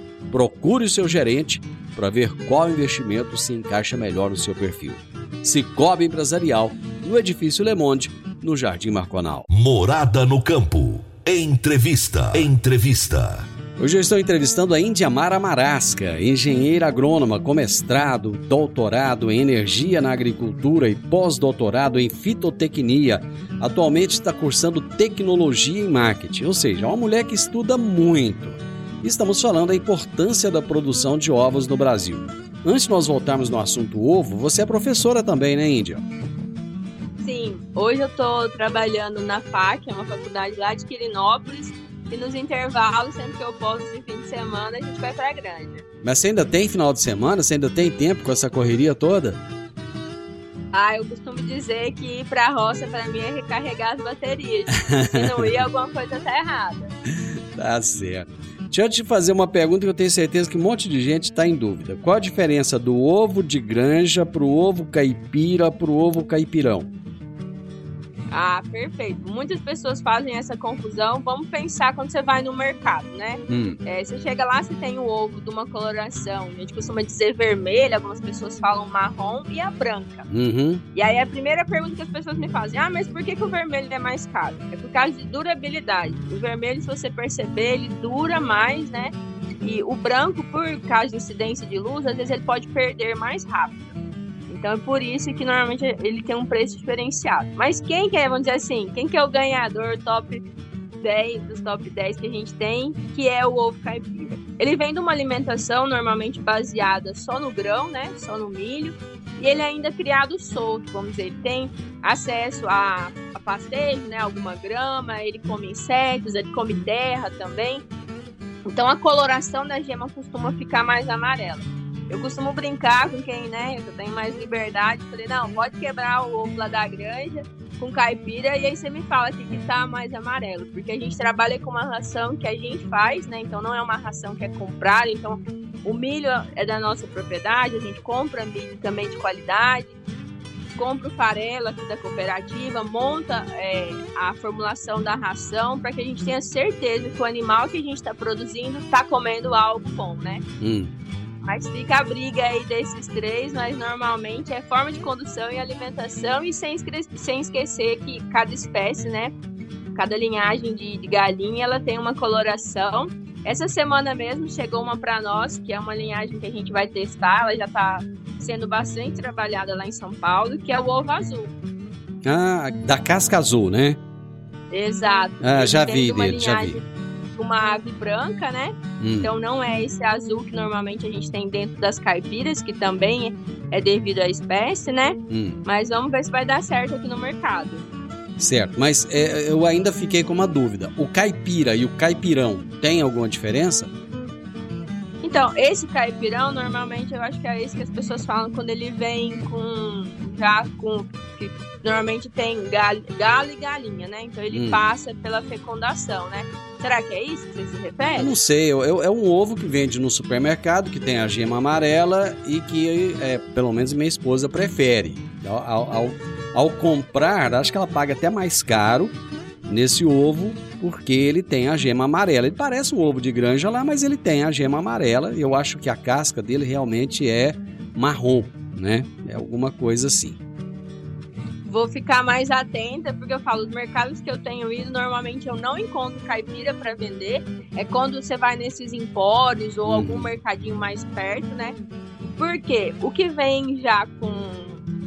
Procure o seu gerente para ver qual investimento se encaixa melhor no seu perfil. Cicobi Empresarial, no Edifício Le Monde, no Jardim Marconal. Morada no campo. Entrevista. Entrevista. Hoje eu estou entrevistando a Indiamara Marasca, engenheira agrônoma com mestrado, doutorado em energia na agricultura e pós-doutorado em fitotecnia. Atualmente está cursando tecnologia em marketing, ou seja, é uma mulher que estuda muito. Estamos falando da importância da produção de ovos no Brasil. Antes de nós voltarmos no assunto ovo, você é professora também, né, Índia? Sim, hoje eu tô trabalhando na FAC, é uma faculdade lá de Quirinópolis, e nos intervalos, sempre que eu posso, de fim de semana, a gente vai pra granja. Mas você ainda tem final de semana? Você ainda tem tempo com essa correria toda? Ah, eu costumo dizer que ir pra roça pra mim é recarregar as baterias. Se não ir, alguma coisa tá errada. Tá certo. Deixa eu te fazer uma pergunta que eu tenho certeza que um monte de gente está em dúvida. Qual a diferença do ovo de granja pro ovo caipira pro ovo caipirão? Ah, perfeito. Muitas pessoas fazem essa confusão. Vamos pensar quando você vai no mercado, né? Hum, É, você chega lá, você tem o ovo de uma coloração, a gente costuma dizer vermelha, algumas pessoas falam marrom e a branca. uhum, E aí a primeira pergunta que as pessoas me fazem, ah, mas por que, que o vermelho é mais caro? É por causa de durabilidade. O vermelho, se você perceber, ele dura mais, né? E o branco, por causa de incidência de luz, às vezes ele pode perder mais rápido. Então é por isso que normalmente ele tem um preço diferenciado. Mas quem que é, vamos dizer assim, quem que é o ganhador top 10 dos top 10 que a gente tem, que é o ovo caipira? Ele vem de uma alimentação normalmente baseada só no grão, né? Só no milho. E ele é ainda criado solto, vamos dizer, ele tem acesso a, a pastejo, né? Alguma grama, ele come insetos, ele come terra também. Então a coloração da gema costuma ficar mais amarela. Eu costumo brincar com quem, né? Eu tenho mais liberdade. Falei, não, pode quebrar o ovo lá da granja com caipira e aí você me fala que, que tá mais amarelo. Porque a gente trabalha com uma ração que a gente faz, né? Então não é uma ração que é comprada. Então o milho é da nossa propriedade, a gente compra milho também de qualidade. Compra o farelo aqui da cooperativa, monta é, a formulação da ração para que a gente tenha certeza que o animal que a gente está produzindo está comendo algo bom, né? hum. Mas fica a briga aí desses três, mas normalmente é forma de condução e alimentação, e sem, sem esquecer que cada espécie, né? Cada linhagem de, de galinha, ela tem uma coloração. Essa semana mesmo chegou uma para nós, que é uma linhagem que a gente vai testar, ela já está sendo bastante trabalhada lá em São Paulo, que é o ovo azul. Ah, da casca azul, né? Exato. Ah, já vi uma dele, já vi. Uma ave branca, né? Hum. Então não é esse azul que normalmente a gente tem dentro das caipiras, que também é devido à espécie, né? Hum, Mas vamos ver se vai dar certo aqui no mercado. certo, mas é, eu ainda fiquei com uma dúvida. O caipira e o caipirão tem alguma diferença? Então, esse caipirão, normalmente eu acho que é esse que as pessoas falam quando ele vem com. Já com. Que normalmente tem galo, galo e galinha, né? Então ele Hum. passa pela fecundação, né? Será que é isso que você se Eu refere? não sei, eu- eu- é um ovo que vende no supermercado, que tem a gema amarela e que, é, pelo menos, minha esposa prefere. Ao, ao- ao- ao comprar, acho que ela paga até mais caro nesse ovo, porque ele tem a gema amarela. Ele parece um ovo de granja lá, mas ele tem a gema amarela. E eu acho que a casca dele realmente é marrom, né? Alguma coisa assim. Vou ficar mais atenta, porque eu falo, os mercados que eu tenho ido, normalmente eu não encontro caipira para vender. É quando você vai nesses empórios ou Uhum. algum mercadinho mais perto, né? Porque o que vem já com